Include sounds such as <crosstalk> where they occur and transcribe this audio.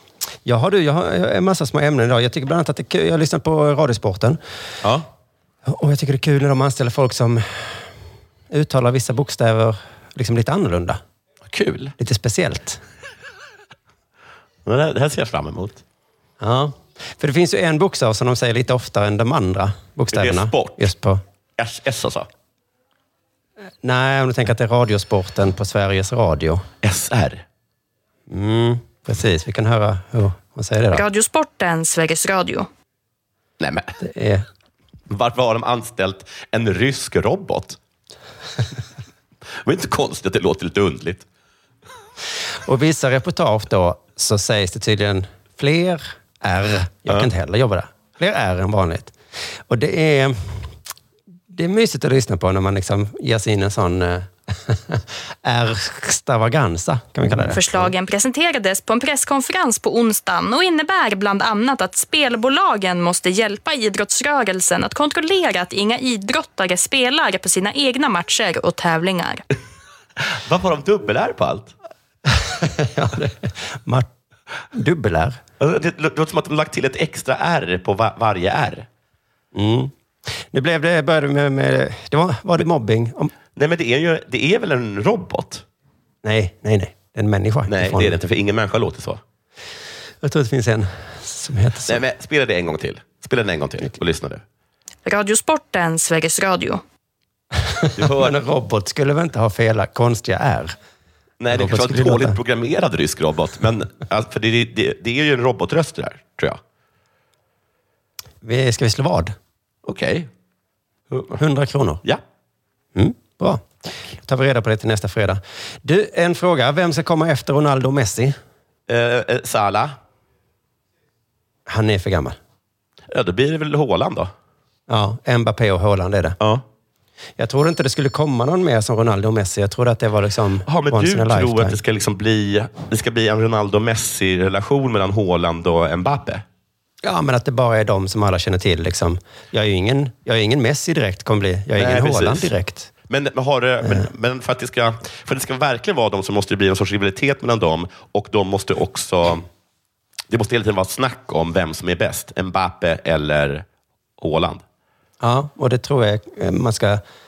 Jag har, du, jag har jag har en massa små ämnen idag. Jag tycker bland annat att det är kul. Jag har lyssnat på Radiosporten. Ja. Och jag tycker det är kul när de anställer folk som uttalar vissa bokstäver liksom lite annorlunda. Kul. Lite speciellt. Det här, det här ser jag fram emot. Ja. För det finns ju en bokstav som de säger lite oftare än de andra bokstäverna. Det är sport. Just på, S, S alltså. nej, om du tänker att det är Radiosporten på Sveriges Radio. SR. Mm, precis, vi kan höra hur man säger det då. Radiosporten, Sveriges Radio. Nej, men Det är, varför har de anställt en rysk robot? Det är inte konstigt att det låter lite underligt. och vissa reportage då så sägs det tydligen fler R. Jag kan inte heller jobba där. Fler R än vanligt. Och det är, det är mysigt att lyssna på när man liksom ger sig in i en sån <laughs> R-stravaganza, kan vi kalla det. Förslagen presenterades på en presskonferens på onsdagen och innebär bland annat att spelbolagen måste hjälpa idrottsrörelsen att kontrollera att inga idrottare spelar på sina egna matcher och tävlingar. <laughs> Varför har de dubbel-R på allt? <laughs> ja, det, dubbel-R. Det låter som att de lagt till ett extra R på va- varje R. Mm. Nu blev det, började med, med det var, var det mobbing? Om, Nej, men det är, ju, det är väl en robot? nej, nej, nej. Det är en människa. Nej, ifrån- det är det inte, för ingen människa låter så. Jag tror att det finns en som heter så. Nej, men spela det en gång till. Spela den en gång till och lyssna nu. Radiosporten, Sveriges Radio. Du hör, en robot skulle väl inte ha fel, konstiga R? nej, det kanske var en dåligt programmerad rysk robot, men för det, det, det är ju en robotröst det där, tror jag. Vi, ska vi slå vad? Okej. 100 kronor. Ja. Mm, bra. Då tar vi reda på det till nästa fredag. Du, en fråga. Vem ska komma efter Ronaldo och Messi? Eh, eh, Salah. Han är för gammal. Ja, då blir det väl Haaland då. Ja, Mbappé och Haaland är det. Ja. Jag trodde inte det skulle komma någon mer som Ronaldo och Messi. Jag trodde att det var liksom Ja, men du tror att det ska, liksom bli, det ska bli en Ronaldo-Messi-relation mellan Haaland och Mbappe? Ja, men att det bara är de som alla känner till. Liksom. Jag är ju ingen, jag är ingen Messi direkt, kommer bli. Jag är Nej, ingen precis. Haaland direkt. Men, har men, men för, att det ska, för att det ska verkligen vara dem så måste det bli en sorts rivalitet mellan dem och de måste också... Det måste hela tiden vara snack om vem som är bäst. Mbappe eller Haaland. Ja, och det tror jag eh, man ska...